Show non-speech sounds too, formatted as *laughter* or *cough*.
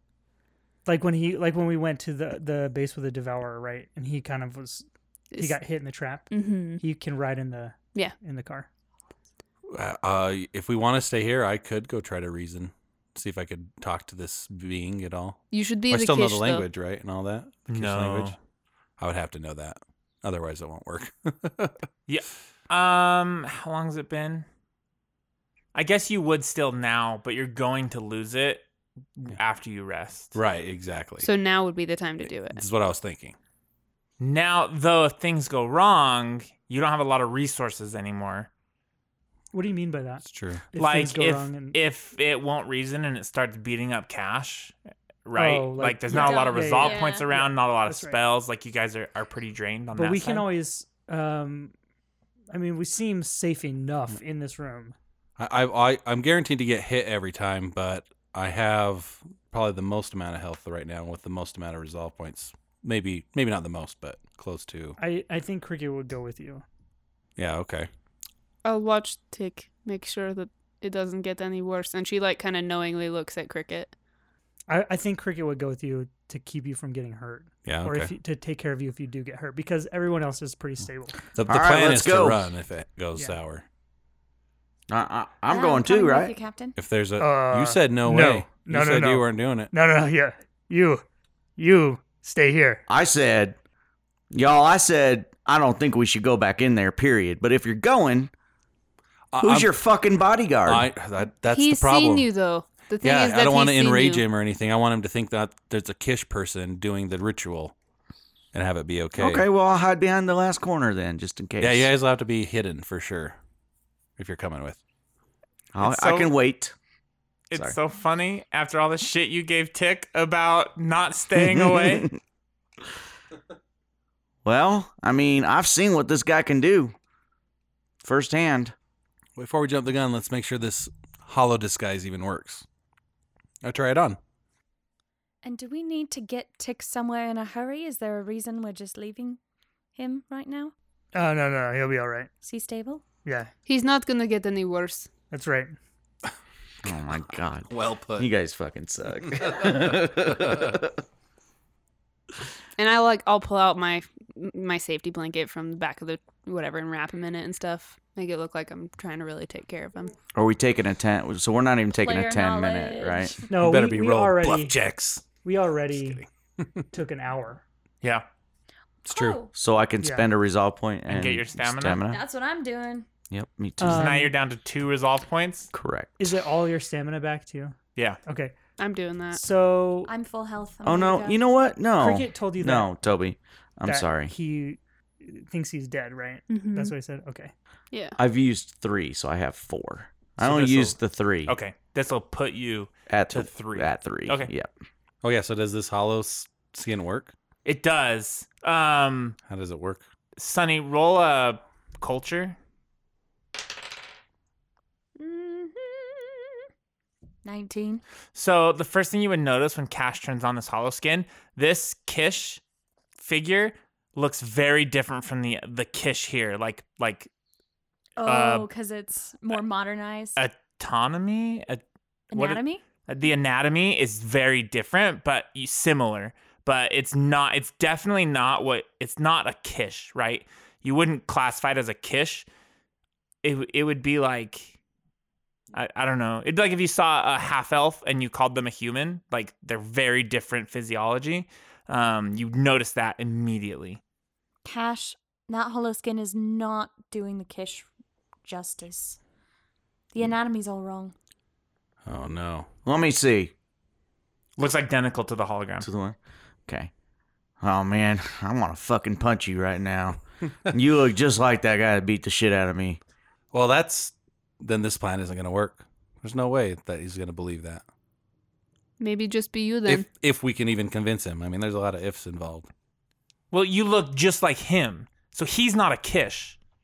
like when he like when we went to the the base with the devourer right and he kind of was he got hit in the trap Mm-hmm. he can ride in the Yeah. in the car Uh, uh, if we want to stay here, I could go try to reason, see if I could talk to this being at all. You should be. I the still know Kish, the though. language, right, and all that. The Kish No. language. I would have to know that, otherwise it won't work. *laughs* Um, how long's it been? I guess you would still now, but you're going to lose it after you rest. Right, exactly. So now would be the time to do This it. is what I was thinking. Now, though, if things go wrong, you don't have a lot of resources anymore. What do you mean by that? true. If things like go if wrong and- if it won't reason and it starts beating up cash, right? Oh, like, like- there's Yeah. not a lot of Yeah, yeah, resolve yeah. points around, not a lot of That's right. spells. Like you guys are, are pretty drained on but that. we side. can always um i mean we seem safe Mm. enough in this room I, I, I I'm guaranteed to get hit every time, but I have probably the most amount of health right now with the most amount of resolve points. Maybe maybe not the most, but close to. i i think cricket would go with you Yeah, okay. I'll watch Tick, make sure that it doesn't get any worse. And she like kind of knowingly looks at Cricket. i i think cricket would go with you to keep you from getting hurt Yeah, or okay. if you, to take care of you if you do get hurt because everyone else is pretty stable the the All right, plan let's is go. to run if it goes Yeah. sour. I, I, Uh, Ah, I'm going too, with right? You, Captain. If there's a Uh, you said no, no. way. No, you no, said you no. weren't doing it. no no yeah you you stay here I said, y'all, I said, I don't think we should go back in there, period. But if you're going, I- who's I'm- your fucking bodyguard? I, that, that's he's the problem. seen you though. The thing yeah, is that I don't want to he's seen enrage you. him or anything. I want him to think that there's a Kish person doing the ritual, and have it be okay. okay, well, I'll hide behind the last corner then, just in case. Yeah, you guys will have to be hidden for sure if you're coming with. I'll, It's I so- can wait. It's Sorry. so funny after all the shit you gave Tick about not staying *laughs* away. *laughs* well, I mean, I've seen what this guy can do firsthand. Before we jump the gun, let's make sure this hollow disguise even works. I try it on. And do we need to get Tick somewhere in a hurry? Is there a reason we're just leaving him right now? oh no no he'll be all right Is he stable? yeah He's not gonna get any worse. that's right Oh my God. Well put. You guys fucking suck. *laughs* And I like I'll pull out my my safety blanket from the back of the whatever and wrap him in it and stuff. Make it look like I'm trying to really take care of him. Are we taking a 10? So we're not even taking Player a 10 minute, knowledge. right? no better we, be we rolling already bluff checks. we already *laughs* took an hour yeah, It's true. Oh, So I can Yeah. spend a resolve point and, And get your stamina? that's what I'm doing. Yep, me too. so now Um, you're down to two resolve points. Correct. is it all your stamina back too Yeah, okay I'm doing that. so I'm full health. I'm oh ready to no! go. You know what? No, cricket told you that no, Toby. I'm that sorry. He thinks he's dead, right? mm-hmm. Mhm. That's what he said. Okay. Yeah. I've used three, so I have four. I So only this'll- used the three. okay, this will put you. At to the three. At three. Okay. Yep. Oh yeah. So does this hollow s- skin work? It does. Um, How does it work? Sonny, roll a culture. Mhm. Mm-hmm. 19. So the first thing you would notice when Cash turns on this hollow skin, this Kish figure looks very different from the the Kish here. Like like Uh, Oh, because it's more modernized. autonomy, a- Uh, what it- Anatomy? the anatomy is very different, but y- similar. But it's not. It's definitely not what. It's not a Kish, right? You wouldn't classify it as a Kish. It w- it would be like. I, I don't know. It'd be like if you saw a half elf and you called them a human, like they're very different physiology. Um, you notice that immediately. Cash, that hollow skin is not doing the Kish justice. The anatomy's all wrong. Oh no. Let me see. Looks identical to the hologram. To the one. Okay. Oh man, *laughs* I want to fucking punch you right now. you look just like that guy that beat the shit out of me. Well, that's then this plan isn't going to work. There's no way that he's going to believe that. Maybe just be you then. If if we can even convince him. I mean, there's a lot of ifs involved. Well, you look just like him, so he's not a Kish.